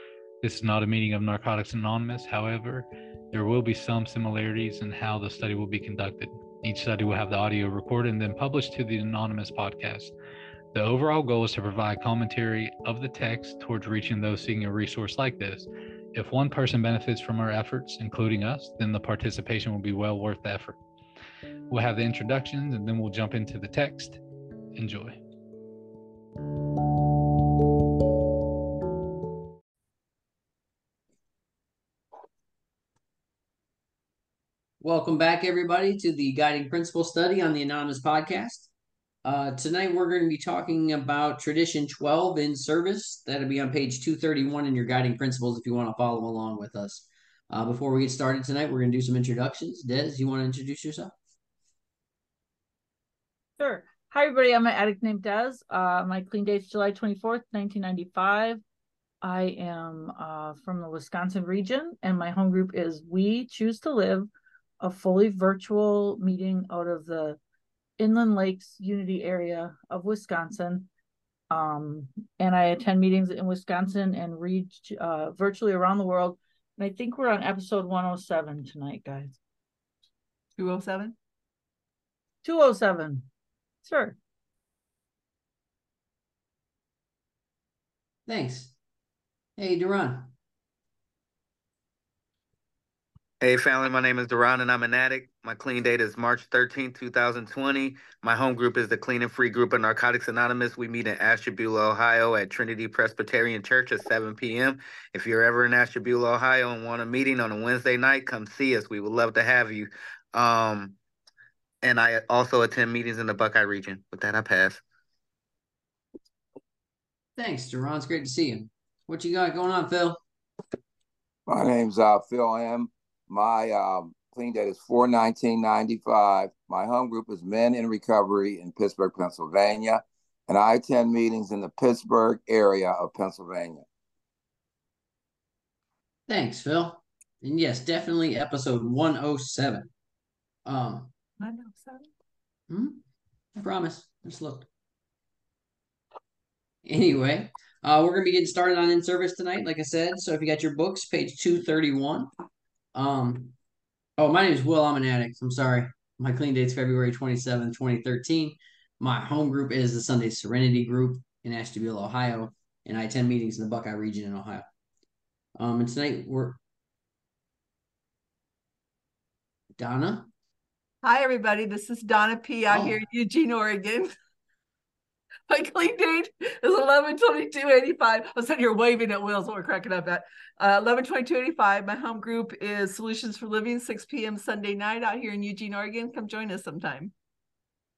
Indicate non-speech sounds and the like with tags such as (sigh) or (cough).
This is not a meeting of Narcotics Anonymous. However, there will be some similarities in how the study will be conducted. Each study will have the audio recorded and then published to the Anonymous Podcast. The overall goal is to provide commentary of the text towards reaching those seeking a resource like this. If one person benefits from our efforts, including us, then the participation will be well worth the effort. We'll have the introductions and then we'll jump into the text. Enjoy. Welcome back, everybody, to the Guiding Principle Study on the Anonymous Podcast. Uh, tonight, we're going to be talking about Tradition 12 in Service. That'll be on page 231 in your Guiding Principles if you want to follow along with us. Uh, before we get started tonight, we're going to do some introductions. Des, you want to introduce yourself? Sure. Hi, everybody. I'm an addict named Des. Uh, my clean date is July 24th, 1995. I am uh, from the Wisconsin region, and my home group is We Choose to Live, a fully virtual meeting out of the Inland Lakes Unity area of Wisconsin. Um, and I attend meetings in Wisconsin and read uh, virtually around the world. And I think we're on episode 107 tonight, guys. 207? 207. Sure. Thanks. Hey, Duran. Hey, family, my name is Duran and I'm an addict. My clean date is March 13th, 2020. My home group is the Clean and Free Group of Narcotics Anonymous. We meet in Ashtabula, Ohio at Trinity Presbyterian Church at 7 p.m. If you're ever in Ashtabula, Ohio and want a meeting on a Wednesday night, come see us. We would love to have you. Um, and I also attend meetings in the Buckeye region. With that, I pass. Thanks, Duran. It's great to see you. What you got going on, Phil? My name's uh, Phil M. My um, clean date is 4 1995. My home group is Men in Recovery in Pittsburgh, Pennsylvania, and I attend meetings in the Pittsburgh area of Pennsylvania. Thanks, Phil. And yes, definitely episode 107. Um, 107? Hmm? I promise. Just look. Anyway, uh, we're gonna be getting started on in service tonight, like I said. So if you got your books, page 231. Um, oh, my name is Will. I'm an addict. I'm sorry. My clean date's February 27, 2013. My home group is the Sunday Serenity Group in Ashtabula, Ohio, and I attend meetings in the Buckeye region in Ohio. Um, and tonight we're Donna. Hi, everybody. This is Donna P. out Oh. here in Eugene, Oregon. (laughs) My clean date is 11 22 85. I'm sitting here waving at Will's what we're cracking up at. Uh, 11 22 85. My home group is Solutions for Living, 6 p.m. Sunday night out here in Eugene, Oregon. Come join us sometime.